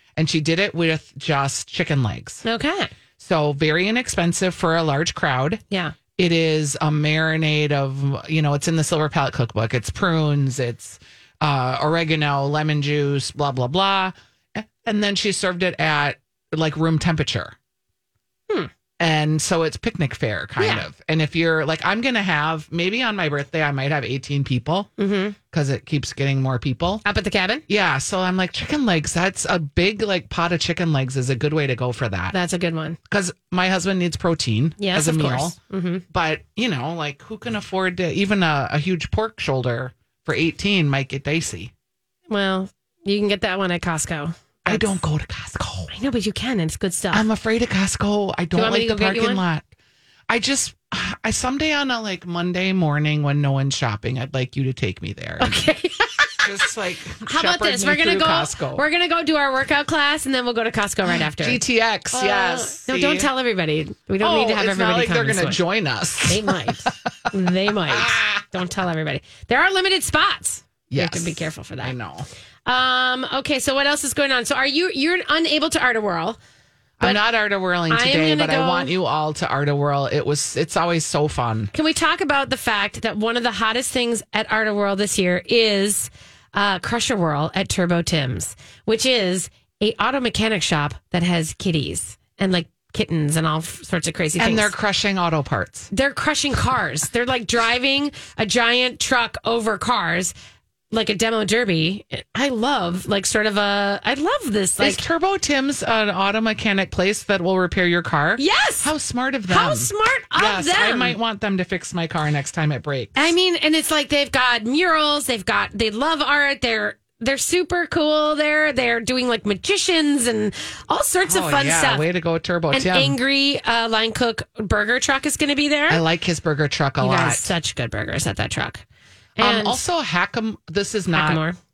and she did it with just chicken legs. Okay. So very inexpensive for a large crowd. Yeah. It is a marinade of, you know, it's in the Silver Palette cookbook. It's prunes, it's uh, oregano, lemon juice, blah, blah, Hmm. blah. And then she served it at like room temperature. And so it's picnic fare kind of. And if you're like, I'm going to have maybe on my birthday, I might have 18 people because Mm-hmm. it keeps getting more people. Up at the cabin? Yeah. So I'm like, chicken legs, that's a big like pot of chicken legs is a good way to go for that. That's a good one. Because my husband needs protein Yes, as a of meal. course. Mhm. But, you know, like who can afford to, even a, a huge pork shoulder for 18 might get dicey. Well, you can get that one at Costco. I don't go to Costco. I know, but you can. and It's good stuff. I'm afraid of Costco. I don't Do you want me like to the go get you parking one? lot. I just, I someday on a like Monday morning when no one's shopping, I'd like you to take me there. Okay. just like, How about shepherd this? me We're gonna through go. Costco. We're gonna go do our workout class, and then we'll go to Costco right after. GTX, Uh, yes. No, See? don't tell everybody. We don't Oh, need to have it's everybody not like come they're this gonna way. join us. They might. they might. Don't tell everybody. There are limited spots. You have to Yes. be careful for that. I know. Um, okay, so what else is going on? So are you you're unable to art a whirl? But- I'm not Art of Whirling I am today, gonna but go- I want you all to Art of Whirl. It was it's always so fun. Can we talk about the fact that one of the hottest things at Art of Whirl this year is uh, Crusher Whirl at Turbo Tim's, which is a auto mechanic shop that has kitties and like kittens and all f- sorts of crazy And things. they're crushing auto parts. they're crushing cars. they're like driving a giant truck over cars, like a demo derby. I love like sort of a I love this Is like Turbo Tim's an auto mechanic place that will repair your car? yes. How smart of them. How smart of yes, them! I might want them to fix my car next time it breaks. I mean, and it's like they've got murals, they've got they love art, they're they're super cool there. They're doing like magicians and all sorts of Oh, fun yeah, stuff. Way to go, Turbo An Tim. angry uh, line cook burger truck is going to be there. I like his burger truck a you lot. guys, such good burgers at that truck. And um, also, Hackam. This is not Hackamore.